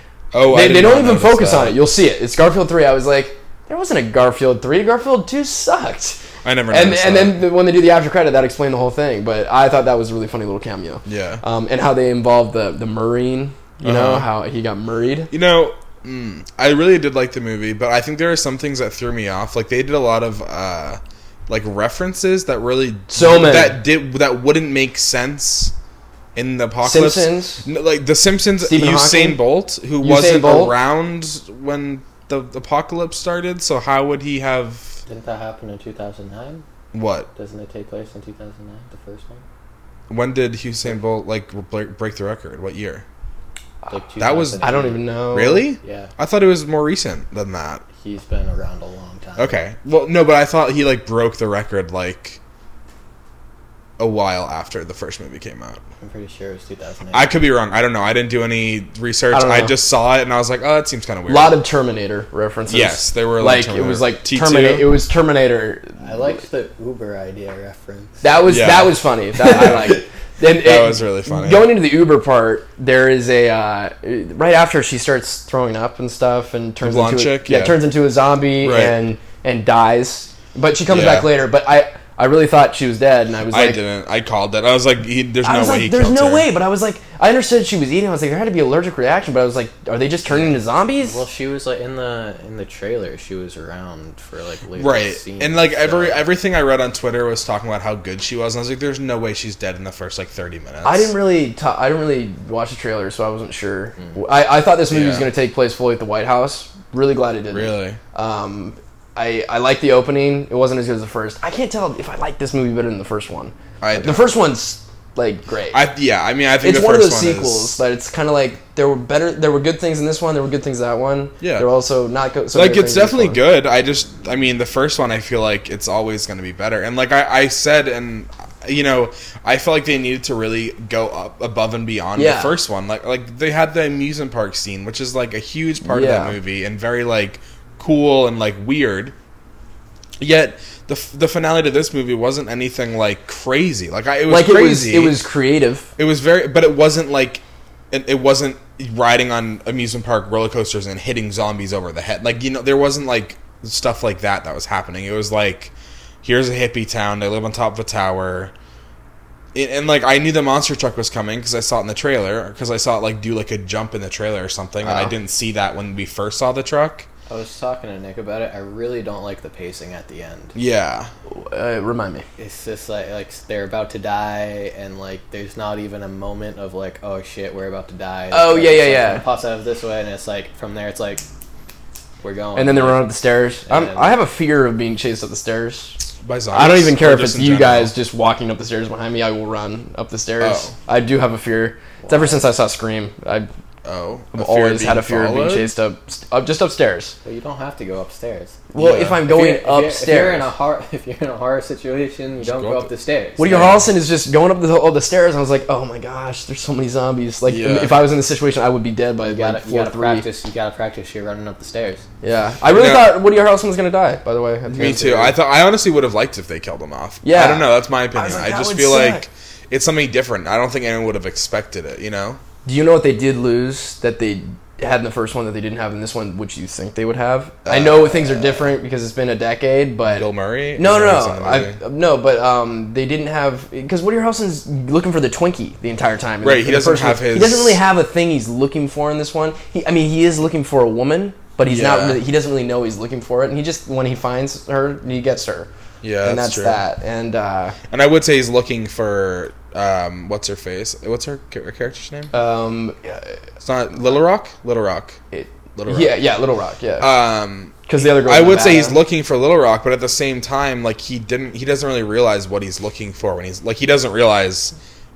oh, I They, did they not don't even notice focus that. on it. You'll see it. It's Garfield 3. I was like, there wasn't a Garfield 3. Garfield 2 sucked. I never. And, noticed and that. then the- when they do the after credit, that explained the whole thing. But I thought that was a really funny little cameo. yeah, Um, and how they involved the, the Marine, you know, Uh-huh. how he got murried. you know, mm, I really did like the movie, but I think there are some things that threw me off. Like they did a lot of uh, like references that really So many. that did that wouldn't make sense in the apocalypse. Simpsons. No, like the Simpsons, Stephen Usain Hawking? Bolt, who Usain wasn't Bolt? around when the apocalypse started. So how would he have Didn't that happen in 2009? what? Doesn't it take place in 2009, the first one? When did Usain Bolt like break break the record? What year? Like Uh, That was- I don't even know. Really? Yeah, I thought it was more recent than that. he's been around a long time. Okay. Well, no, but I thought he like broke the record like a while after the first movie came out. I'm pretty sure it was 2008. I could be wrong. I don't know. I didn't do any research. I don't I, know. just saw it and I was like, oh, that seems kind of A weird. lot of Terminator references. yes, there were Like, like, it was like Terminator- Terminator. It was Terminator. I liked the Uber idea reference. That was Yeah. that was funny. That I liked. And, That and was really funny. Going into the Uber part, there is a uh, right after she starts throwing up and stuff, and turns blonde into a, chick? yeah, Yeah. turns into a zombie Right. and and dies. But she comes Yeah. back later. But I I really thought she was dead, and I was I like. didn't. I called it. I was like, he, there's I no was way like, he there's killed no her. way, but I was like, I understood she was eating. I was like, there had to be allergic reaction, but I was like, are they just turning into zombies? Well, she was like in the in the trailer. She was around for like later Right. scenes, And like so- every everything I read on Twitter was talking about how good she was and I was like, there's no way she's dead in the first like 30 minutes. I didn't really, ta- I didn't really watch the trailer, so I wasn't sure. I, I thought this movie was Hmm. Yeah. going to take place fully at the White House. Really glad it didn't. really. Um, I I like the opening. It wasn't as good as the first. I can't tell if I like this movie better than the first one. I the don't. first one's like great. I yeah, I mean, I think it's the one of first those one sequels is that it's kind of like there were better, there were good things in this one, there were good things in that one. Yeah. there were also not good. So many like things it's in this definitely one. good i just i mean the first one i feel like it's always going to be better and like i, I said and you know, I felt like they needed to really go up above and beyond Yeah. the first one. Like like they had the amusement park scene, which is like a huge part of Yeah. that movie and very like cool and like weird. Yet the f- the finale to this movie wasn't anything like crazy. Like I it was like crazy. it was it was creative. It was very, but it wasn't like it, it wasn't riding on amusement park roller coasters and hitting zombies over the head. Like you know, there wasn't like stuff like that that was happening. It was like here's a hippie town. They live on top of a tower. And- and like I knew the monster truck was coming because I saw it in the trailer because I saw it like do like a jump in the trailer or something, and I Oh. didn't see that when we first saw the truck. I was talking to Nick about it. I really don't like the pacing at the end. Yeah, Uh, remind me. It's just like like they're about to die, and like there's not even a moment of like, oh shit, we're about to die. Oh, Like, yeah, yeah, it's like, yeah. it Pops out of this way, and it's like from there, it's like we're going. And then they run up the stairs. I'm, And- I have a fear of being chased up the stairs. by zombies. I don't even care or if just it's in you general. guys just walking up the stairs behind me. I will run up the stairs. Oh. I do have a fear. It's ever since I saw Scream. I've Oh, a fear of always being had a fear of followed? being chased up, up just upstairs. But you don't have to go upstairs. Well, Yeah. if I'm If going you're- if you're- upstairs, If you're in a horror, if you're in a horror situation, you don't go go up up the stairs. Woody Harrelson is just going up the, oh, the stairs. and I was like, oh my gosh, there's so many zombies. Like, Yeah. if I was in this situation, I would be dead by You gotta, like you floor gotta three. practice. You gotta practice. You're running up the stairs. Yeah, I really No. thought Woody Harrelson was gonna die. By the way, at the Me end of the too. movie. I thought I honestly would have liked if they killed him off. Yeah. I don't know. That's my opinion. like, I, that just would feel suck. like it's something different. I don't think anyone would have expected it. You know? Do you know what they did lose that they had in the first one that they didn't have in this one, which you think they would have? I know things are different because it's been a decade, but Uh, Bill Murray. no, no, Is that no, his name? I, no. But um, they didn't have because Woody Harrelson's looking for the Twinkie the entire time. in Right, the- he in the doesn't first have one. He his- doesn't really have a thing he's looking for in this one. He, I mean, he is looking for a woman, but he's not. Yeah. Really, he doesn't really know he's looking for it, and he just when he finds her, he gets her. and Yeah, that's that's true. that. And uh, and I would say he's looking for um, what's her face? What's her, cha- her character's name? um, it's not Little Rock. Little Rock. it, Little Rock. yeah, yeah, Little Rock, yeah. Um, Because the other girl, I would say he's Nevada. looking for Little Rock, but at the same time, like he didn't, he doesn't really realize what he's looking for when he's like he doesn't realize